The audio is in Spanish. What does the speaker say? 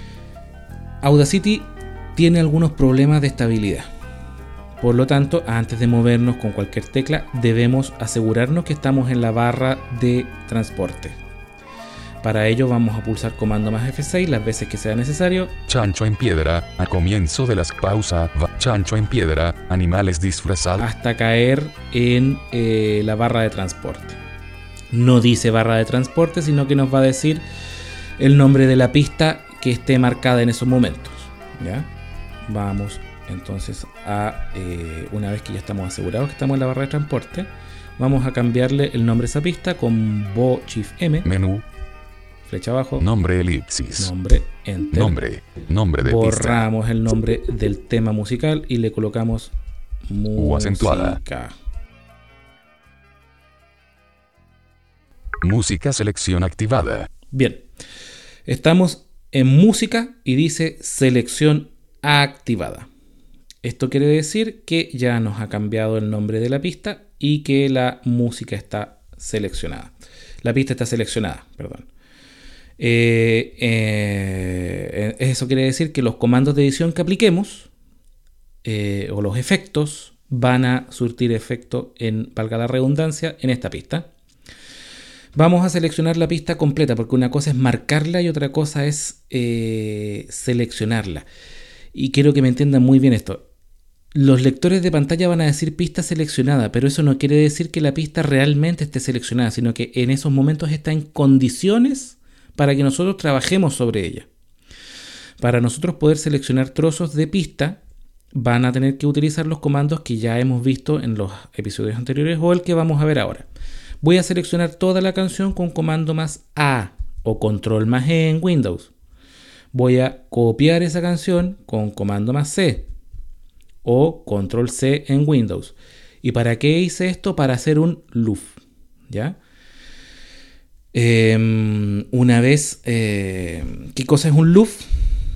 Audacity tiene algunos problemas de estabilidad. Por lo tanto, antes de movernos con cualquier tecla, debemos asegurarnos que estamos en la barra de transporte. Para ello vamos a pulsar comando más F6 las veces que sea necesario. Chancho en piedra. A comienzo de las pausa. va- Chancho en piedra. Animales disfrazados. hasta caer en eh, la barra de transporte. No dice barra de transporte, sino que nos va a decir el nombre de la pista que esté marcada en esos momentos. ¿ya? Vamos entonces a, eh, una vez que ya estamos asegurados que estamos en la barra de transporte, vamos a cambiarle el nombre a esa pista con Bo Shift M, Menú. Flecha abajo, Nombre elipsis. nombre, enter. Nombre. Nombre de pista. Borramos el nombre del tema musical y le colocamos U acentuada. música. Música selección activada. Bien, estamos en música y dice selección activada. Esto quiere decir que ya nos ha cambiado el nombre de la pista y que la música está seleccionada. La pista está seleccionada, perdón. Eh, eh, eso quiere decir que los comandos de edición que apliquemos eh, o los efectos van a surtir efecto en, valga la redundancia, en esta pista. Vamos a seleccionar la pista completa porque una cosa es marcarla y otra cosa es eh, seleccionarla. Y quiero que me entiendan muy bien esto. Los lectores de pantalla van a decir pista seleccionada, pero eso no quiere decir que la pista realmente esté seleccionada, sino que en esos momentos está en condiciones para que nosotros trabajemos sobre ella. Para nosotros poder seleccionar trozos de pista, van a tener que utilizar los comandos que ya hemos visto en los episodios anteriores o el que vamos a ver ahora. Voy a seleccionar toda la canción con comando más A o control más E en Windows. Voy a copiar esa canción con comando más C o control C en Windows. ¿Y para qué hice esto? Para hacer un loop. ¿Ya? Eh, una vez, eh, ¿qué cosa es un loop?